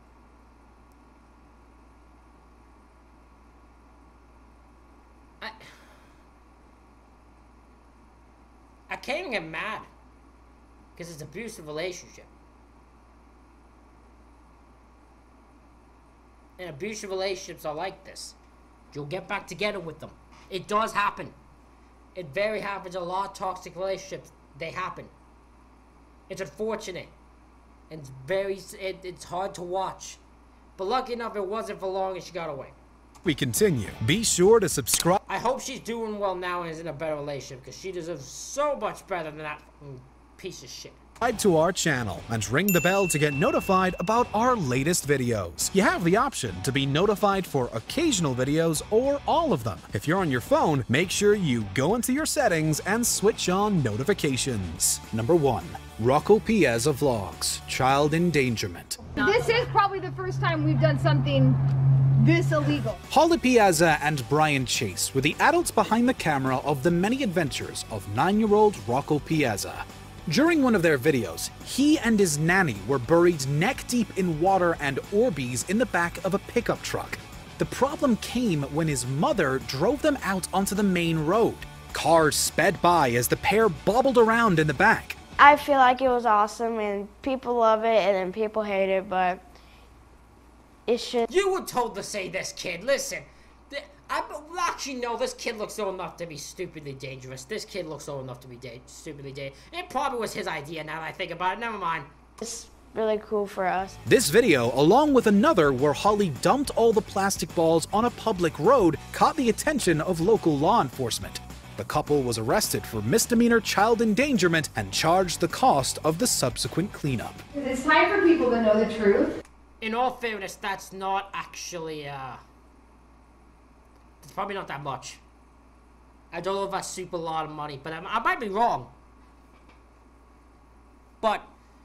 I can't even get mad. Because it's abusive relationship. And abusive relationships are like this. You'll get back together with them. It does happen. It very happens. A lot of toxic relationships, they happen. It's unfortunate. And it's very, it, it's hard to watch. But lucky enough, it wasn't for long and she got away we continue. Be sure to subscribe. I hope she's doing well now and is in a better relationship because she deserves so much better than that piece of shit. Subscribe to our channel and ring the bell to get notified about our latest videos. You have the option to be notified for occasional videos or all of them. If you're on your phone, make sure you go into your settings and switch on notifications. Number 1. Rocco Piazza Vlogs, Child Endangerment. This is probably the first time we've done something this illegal. Holly Piazza and Brian Chase were the adults behind the camera of the many adventures of nine-year-old Rocco Piazza. During one of their videos, he and his nanny were buried neck deep in water and Orbeez in the back of a pickup truck. The problem came when his mother drove them out onto the main road. Cars sped by as the pair bobbled around in the back. I feel like it was awesome and people love it and then people hate it, but it should. You were told to say this, kid. Listen. I actually know This kid looks old enough to be stupidly dangerous. This kid looks old enough to be da stupidly dangerous. It probably was his idea. Now that I think about it, never mind. It's really cool for us. This video, along with another where Holly dumped all the plastic balls on a public road, caught the attention of local law enforcement. The couple was arrested for misdemeanor child endangerment and charged the cost of the subsequent cleanup. It's time for people to know the truth. In all fairness, that's not actually, uh... It's probably not that much. I don't know if that's super lot of money, but I, I might be wrong. But,